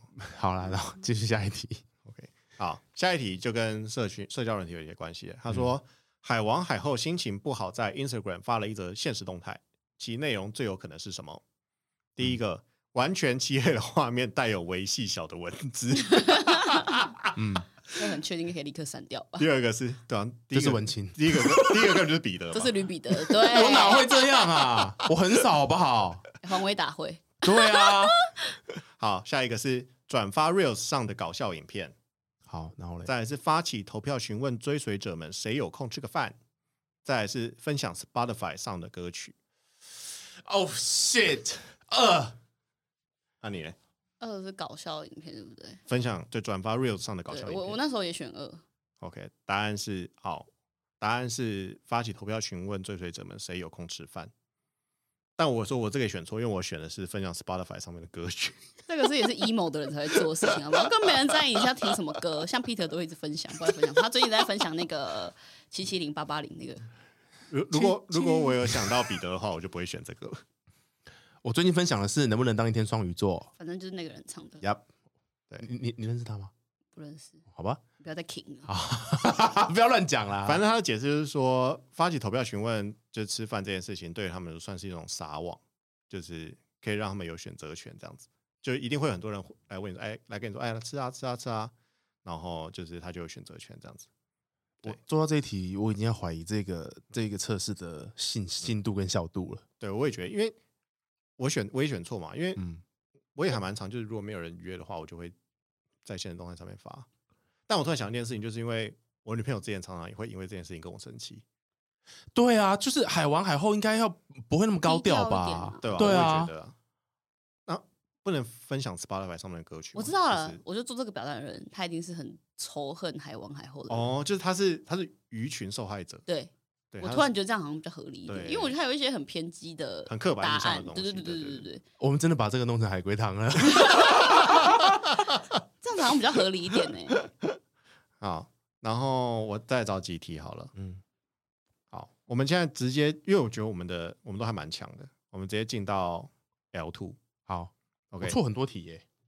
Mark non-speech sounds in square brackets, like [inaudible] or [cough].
好啦，然后继续下一题。好，下一题就跟社群社交软体有一些关系了。他说，海王海后心情不好，在 Instagram 发了一则现实动态，其内容最有可能是什么？第一个，完全漆黑的画面带有微细小的文字；嗯，我很确定可以立刻删掉吧。第二个是，对啊，第一这个是文青第一个第一个根本就是彼得嘛，这是吕彼 [laughs] 得，对，我哪会这样啊？我很少好不好？黄伟打 [laughs] 会？ [laughs] 对啊。好。下一个是转发 Reels 上的搞笑影片，好，然后嘞，再来是发起投票询问追随者们谁有空吃个饭，再来是分享 Spotify 上的歌曲。 Oh shit！呃，那、你呢？二哦是搞笑影片，对不对？分享就转发 Reels 上的搞笑影对，片。我我那时候也选二， OK，答案是好，答案是发起投票询问追随者们谁有空吃饭。但我说我这个也选错，因为我选的是分享 Spotify 上面的歌曲。这个是也是 emo 的人才会做的事情，好不好？跟别人在一起要听什么歌，像 Peter 都会一直分享，不然分享。他最近在分享那个七七零八八零那个，如如果如果我有想到彼得的话，我就不会选这个了。我最近分享的是能不能当一天双鱼座。反正就是那个人唱的， Yep，对你你你认识他吗？不不认识，好 [laughs] 吧？不要再 king 了。啊，不要乱讲啦。 [laughs] 反正他的解释就是说，发起投票询问就吃饭这件事情，对他们算是一种撒网，就是可以让他们有选择权，这样子就一定会有很多人来问你说，哎，来跟你说，哎，吃啊吃啊吃啊，然后就是他就有选择权这样子。我做到这一题，我已经要怀疑这个这个测试的信信度跟效度了。对我也觉得，因为我选我也选错嘛，因为嗯，我也还蛮常，就是如果没有人约的话，我就会在现实动态上面发。但我突然想到一件事情，就是因为我女朋友之前常常也会因为这件事情跟我生气，对啊，就是海王海后应该要不会那么高调低调一点吧啊？对吧？对我也啊觉，得啊，那不能分享 Spotify 上面的歌曲吗。我知道了就是，我就做这个表达的人，他一定是很仇恨海王海后的人。哦，就是他是他是鱼群受害者，对，对，我他突然是觉得这样好像比较合理一点，对因为我觉得他有一些很偏激的、很刻板答印象的案。东对对西对对对对对对，我们真的把这个弄成海龟汤 [laughs] 了。这样子好像比较合理一点呢。欸 [laughs] 好，然后我再找几题好了。嗯，好，我们现在直接，因为我觉得我们的我们都还蛮强的，我们直接进到 L two。好，我 OK，错很多题耶。